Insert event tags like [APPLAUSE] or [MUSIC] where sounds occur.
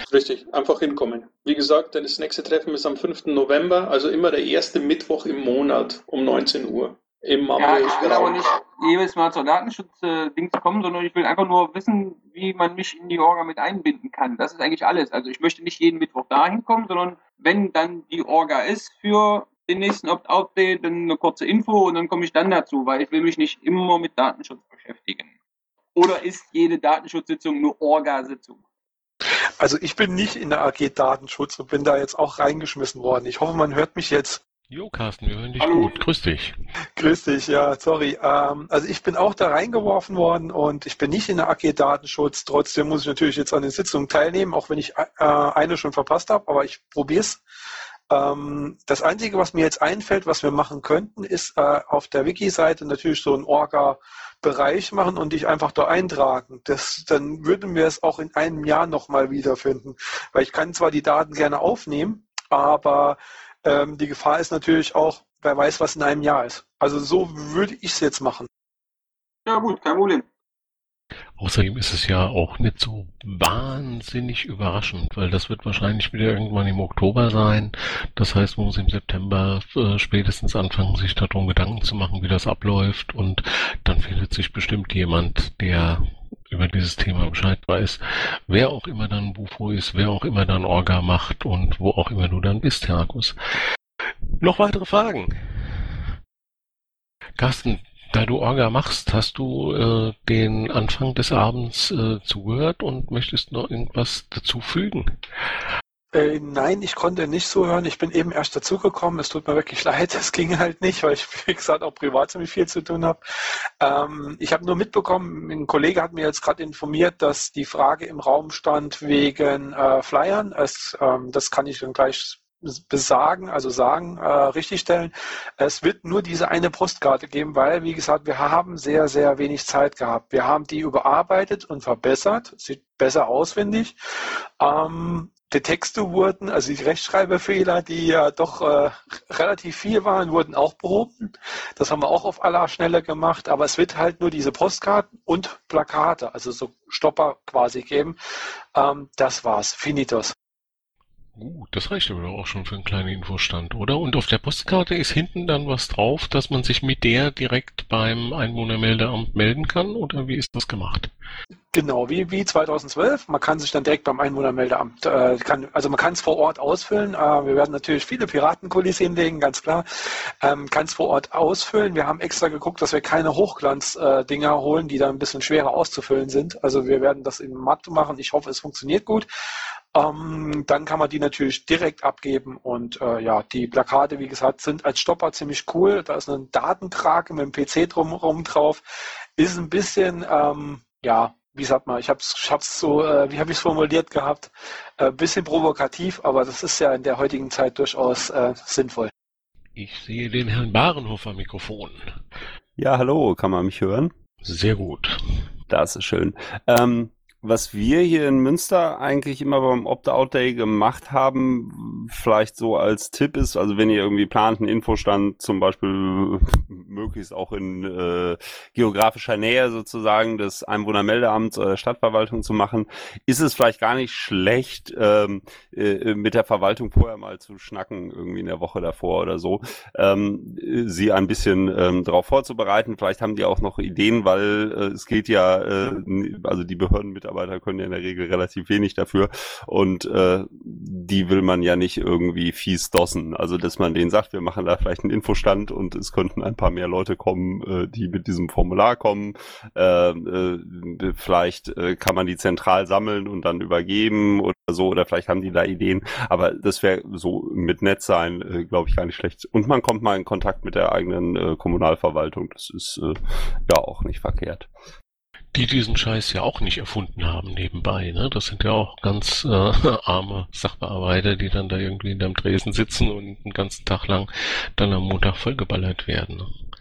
Richtig, einfach hinkommen. Wie gesagt, das nächste Treffen ist am 5. November, also immer der erste Mittwoch im Monat um 19 Uhr. Im ja, ich will aber nicht jedes Mal zur Datenschutz-Dings kommen, sondern ich will einfach nur wissen, wie man mich in die Orga mit einbinden kann. Das ist eigentlich alles. Also ich möchte nicht jeden Mittwoch dahin kommen, sondern wenn dann die Orga ist für den nächsten Opt-out-Day, dann eine kurze Info und dann komme ich dann dazu, weil ich will mich nicht immer mit Datenschutz beschäftigen. Oder ist jede Datenschutzsitzung eine Orga-Sitzung? Also ich bin nicht in der AG Datenschutz und bin da jetzt auch reingeschmissen worden. Ich hoffe, man hört mich jetzt. Jo, Carsten, wir hören dich Hallo. gut. Grüß dich. Grüß dich, ja, sorry. Ähm, also ich bin auch da reingeworfen worden und ich bin nicht in der AG Datenschutz. Trotzdem muss ich natürlich jetzt an den Sitzungen teilnehmen, auch wenn ich äh, eine schon verpasst habe, aber ich probiere es. Ähm, das Einzige, was mir jetzt einfällt, was wir machen könnten, ist äh, auf der Wiki-Seite natürlich so ein Orga-Bereich machen und dich einfach da eintragen. Das, dann würden wir es auch in einem Jahr nochmal wiederfinden. Weil ich kann zwar die Daten gerne aufnehmen, aber ähm, die Gefahr ist natürlich auch, wer weiß, was in einem Jahr ist. Also so würde ich es jetzt machen. Ja gut, kein Problem. Außerdem ist es ja auch nicht so wahnsinnig überraschend, weil das wird wahrscheinlich wieder irgendwann im Oktober sein. Das heißt, man muss im September äh, spätestens anfangen, sich darum Gedanken zu machen, wie das abläuft. Und dann findet sich bestimmt jemand, der über dieses Thema Bescheid weiß. Wer auch immer dann Bufo ist, wer auch immer dann Orga macht und wo auch immer du dann bist, Herkus. Noch weitere Fragen? Carsten, da du Orga machst, hast du äh, den Anfang des Abends äh, zugehört und möchtest noch irgendwas dazu fügen? Äh, nein, ich konnte nicht so hören. Ich bin eben erst dazugekommen. Es tut mir wirklich [LAUGHS] leid. Es ging halt nicht, weil ich, [LAUGHS] wie gesagt, auch privat ziemlich viel zu tun habe. Ähm, ich habe nur mitbekommen, ein Kollege hat mir jetzt gerade informiert, dass die Frage im Raum stand wegen äh, Flyern. Es, ähm, das kann ich dann gleich besagen, also sagen, äh, richtigstellen. Es wird nur diese eine Postkarte geben, weil, wie gesagt, wir haben sehr, sehr wenig Zeit gehabt. Wir haben die überarbeitet und verbessert, sieht besser auswendig. Ähm, die Texte wurden, also die Rechtschreibfehler, die ja doch äh, relativ viel waren, wurden auch behoben. Das haben wir auch auf aller Schnelle gemacht, aber es wird halt nur diese Postkarten und Plakate, also so Stopper quasi geben. Ähm, das war's. Finitos. Gut, das reicht aber auch schon für einen kleinen Infostand, oder? Und auf der Postkarte ist hinten dann was drauf, dass man sich mit der direkt beim Einwohnermeldeamt melden kann, oder wie ist das gemacht? Genau, wie, wie 2012. Man kann sich dann direkt beim Einwohnermeldeamt, äh, kann, also man kann es vor Ort ausfüllen. Äh, wir werden natürlich viele Piratenkulisse hinlegen, ganz klar. Ähm, kann es vor Ort ausfüllen. Wir haben extra geguckt, dass wir keine Hochglanz-Dinger äh, holen, die dann ein bisschen schwerer auszufüllen sind. Also wir werden das in matt machen. Ich hoffe, es funktioniert gut. Ähm, dann kann man die natürlich direkt abgeben und äh, ja, die Plakate, wie gesagt, sind als Stopper ziemlich cool. Da ist ein Datenkrake mit dem PC drumherum drauf. Ist ein bisschen, ähm, ja, wie sagt man, ich habe es ich hab's so, äh, wie habe ich es formuliert gehabt, äh, bisschen provokativ, aber das ist ja in der heutigen Zeit durchaus äh, sinnvoll. Ich sehe den Herrn Barenhof am Mikrofon. Ja, hallo, kann man mich hören? Sehr gut. Das ist schön. Ähm, was wir hier in Münster eigentlich immer beim Opt-out-Day gemacht haben, vielleicht so als Tipp ist, also wenn ihr irgendwie plant, einen Infostand zum Beispiel [LAUGHS] möglichst auch in äh, geografischer Nähe sozusagen des Einwohnermeldeamts oder der Stadtverwaltung zu machen, ist es vielleicht gar nicht schlecht, ähm, äh, mit der Verwaltung vorher mal zu schnacken, irgendwie in der Woche davor oder so, ähm, sie ein bisschen ähm, darauf vorzubereiten. Vielleicht haben die auch noch Ideen, weil äh, es geht ja, äh, also die Behörden mit Mitarbeiter können ja in der Regel relativ wenig dafür und äh, die will man ja nicht irgendwie fies dossen. Also dass man denen sagt, wir machen da vielleicht einen Infostand und es könnten ein paar mehr Leute kommen, äh, die mit diesem Formular kommen. Äh, äh, vielleicht äh, kann man die zentral sammeln und dann übergeben oder so oder vielleicht haben die da Ideen. Aber das wäre so mit nett sein, äh, glaube ich, gar nicht schlecht. Und man kommt mal in Kontakt mit der eigenen äh, Kommunalverwaltung. Das ist äh, ja auch nicht verkehrt die diesen Scheiß ja auch nicht erfunden haben nebenbei. Ne? Das sind ja auch ganz äh, [LAUGHS] arme Sachbearbeiter, die dann da irgendwie in deinem Tresen sitzen und den ganzen Tag lang dann am Montag vollgeballert werden. Ne?